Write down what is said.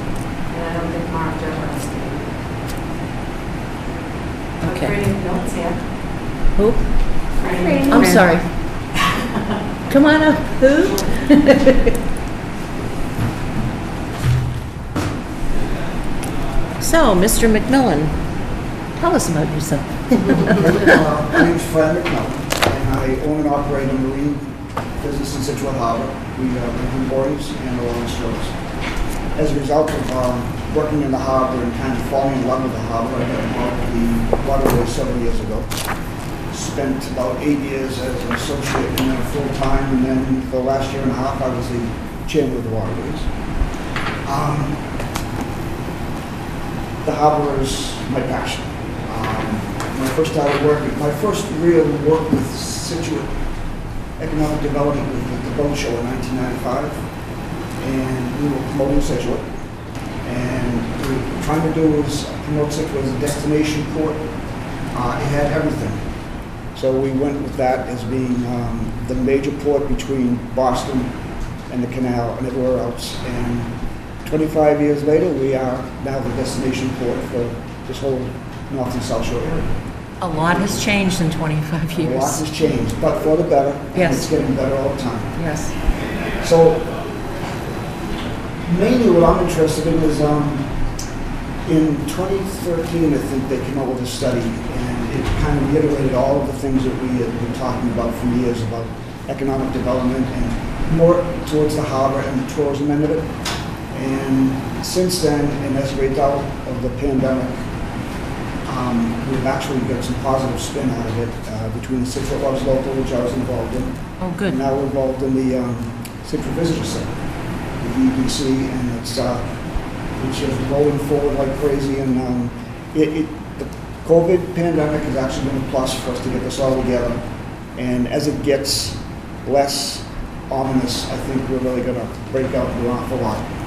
I don't think Mark Devereux is there. Okay. Freddie, no, it's here. Who? Freddie. I'm sorry. Come on up. Who? So, Mr. McMillan, tell us about yourself. Uh, My name's Fred McMillan, and I own and operate a marine business in Situate Harbor. We uh, we do buoys and oil and stores. As a result of um, working in the harbor and kind of falling in love with the harbor, I got involved with the waterway several years ago. Spent about eight years as an associate and then full-time, and then for the last year and a half, I was the chairman of the waterways. Um, the harbor is my passion. Um, When I first started working, my first real work with Situate Economic Development was at the boat show in 1995. And we were promoting Situate. And what we were trying to do was promote Situate as a destination port. Uh, It had everything. So we went with that as being um, the major port between Boston and the canal and everywhere else. And 25 years later, we are now the destination port for this whole north and south shore area. A lot has changed in 25 A lot years. has changed, but for the better. and Yes. It's getting better all the time. Yes. So mainly what I'm interested in is, um, in 2013, I think they came out with a study and it kind of reiterated all of the things that we had been talking about for years about economic development and more towards the harbor and the tourism end of it. And since then, and as a result of the pandemic, um, we've actually got some positive spin out of it, uh, between the Situate Loves Local, which I was involved in, Oh, good. now we're involved in the um, Central Visitor Center, the EBC, and it's, uh, which is rolling forward like crazy, and um, it, it, the COVID pandemic has actually been a plus for us to get this all together, and as it gets less ominous, I think we're really gonna break out and do an awful lot.